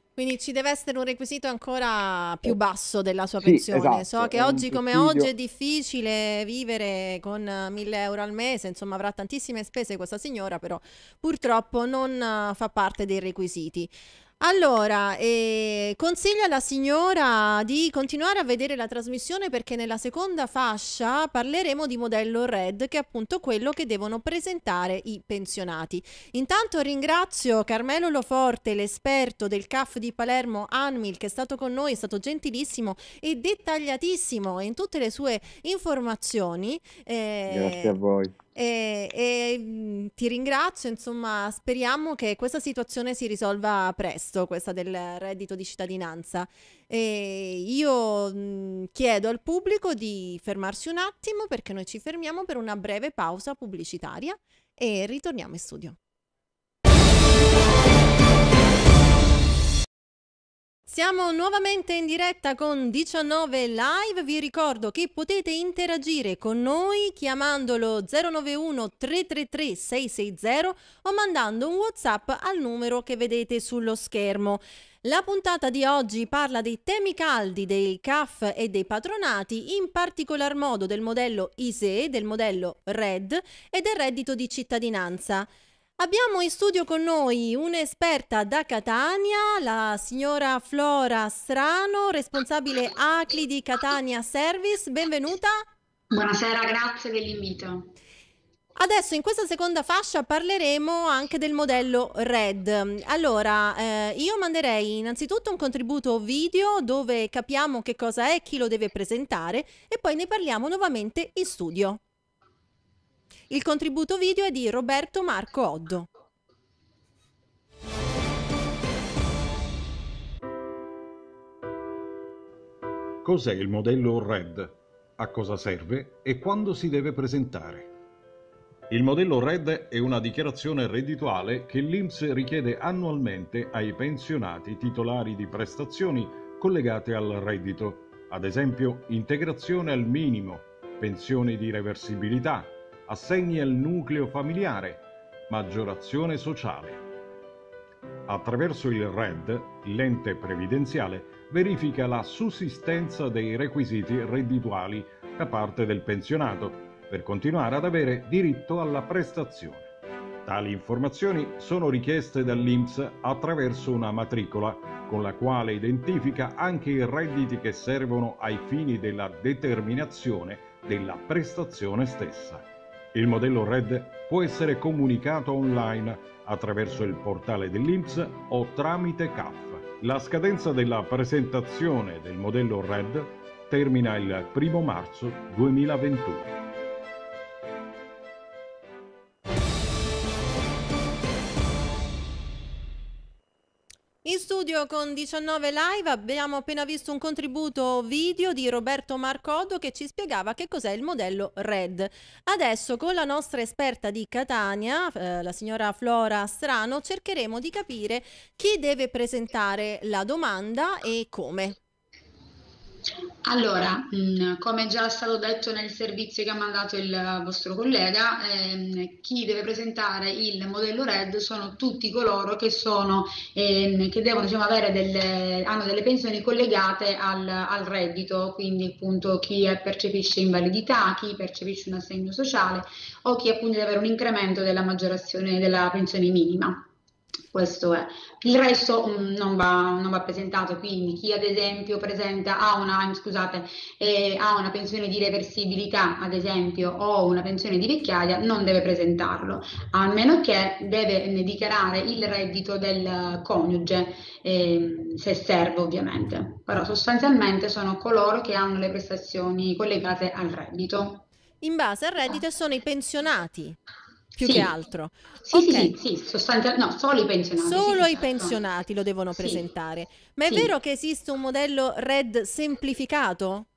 Quindi ci deve essere un requisito ancora più basso della sua Sì, pensione. esatto, So che oggi come oggi è difficile vivere con eh, 1000 euro al mese, insomma avrà tantissime spese questa signora, però purtroppo non eh, fa parte dei requisiti. Allora, eh, consiglia alla signora di continuare a vedere la trasmissione perché nella seconda fascia parleremo di modello RED, che è appunto quello che devono presentare i pensionati. Intanto ringrazio Carmelo Loforte, l'esperto del CAF di Palermo Anmil, che è stato con noi, è stato gentilissimo e dettagliatissimo in tutte le sue informazioni. Eh, Grazie a voi. E, e, mh, ti ringrazio, insomma, speriamo che questa situazione si risolva presto, questa del reddito di cittadinanza. E io mh, chiedo al pubblico di fermarsi un attimo perché noi ci fermiamo per una breve pausa pubblicitaria e ritorniamo in studio. Siamo nuovamente in diretta con 19 live. Vi ricordo che potete interagire con noi chiamandolo 091 333 660 o mandando un WhatsApp al numero che vedete sullo schermo. La puntata di oggi parla dei temi caldi dei CAF e dei patronati, in particolar modo del modello ISE, del modello RED e del reddito di cittadinanza. Abbiamo in studio con noi un'esperta da Catania, la signora Flora Strano, responsabile ACLI di Catania Service. Benvenuta. Buonasera, grazie dell'invito. Adesso in questa seconda fascia parleremo anche del modello RED. Allora, eh, io manderei innanzitutto un contributo video dove capiamo che cosa è, chi lo deve presentare e poi ne parliamo nuovamente in studio. Il contributo video è di Roberto Marco Oddo. Cos'è il modello RED? A cosa serve e quando si deve presentare? Il modello RED è una dichiarazione reddituale che l'INPS richiede annualmente ai pensionati titolari di prestazioni collegate al reddito, ad esempio integrazione al minimo, pensioni di reversibilità, assegni al nucleo familiare, maggiorazione sociale. Attraverso il RED, l'ente previdenziale verifica la sussistenza dei requisiti reddituali da parte del pensionato per continuare ad avere diritto alla prestazione. Tali informazioni sono richieste dall'INPS attraverso una matricola con la quale identifica anche i redditi che servono ai fini della determinazione della prestazione stessa. Il modello RED può essere comunicato online attraverso il portale dell'INPS o tramite CAF. La scadenza della presentazione del modello RED termina il 1 marzo 2021. Studio con 19 live abbiamo appena visto un contributo video di Roberto Marcoddo che ci spiegava che cos'è il modello RED. Adesso con la nostra esperta di Catania, eh, la signora Flora Strano, cercheremo di capire chi deve presentare la domanda e come. Allora, mh, come già stato detto nel servizio che ha mandato il vostro collega, ehm, chi deve presentare il modello RED sono tutti coloro che, sono, ehm, che devono diciamo, delle, hanno delle pensioni collegate al, al, reddito, quindi appunto chi percepisce invalidità, chi percepisce un assegno sociale o chi appunto deve avere un incremento della maggiorazione della pensione minima. Questo è. Il resto mh, mm, non, va, non, va, presentato, quindi chi ad esempio presenta ha una, scusate, eh, ha una pensione di reversibilità, ad esempio, o una pensione di vecchiaia, non deve presentarlo, a meno che deve dichiarare il reddito del coniuge, eh, se serve ovviamente. Però sostanzialmente sono coloro che hanno le prestazioni collegate al reddito. In base al reddito sono i pensionati più sì. che altro. Sì, okay. sì, sì, sostanzialmente, no, solo i pensionati. Solo sì, i pensionati lo devono presentare. Ma è vero che esiste un modello RED semplificato?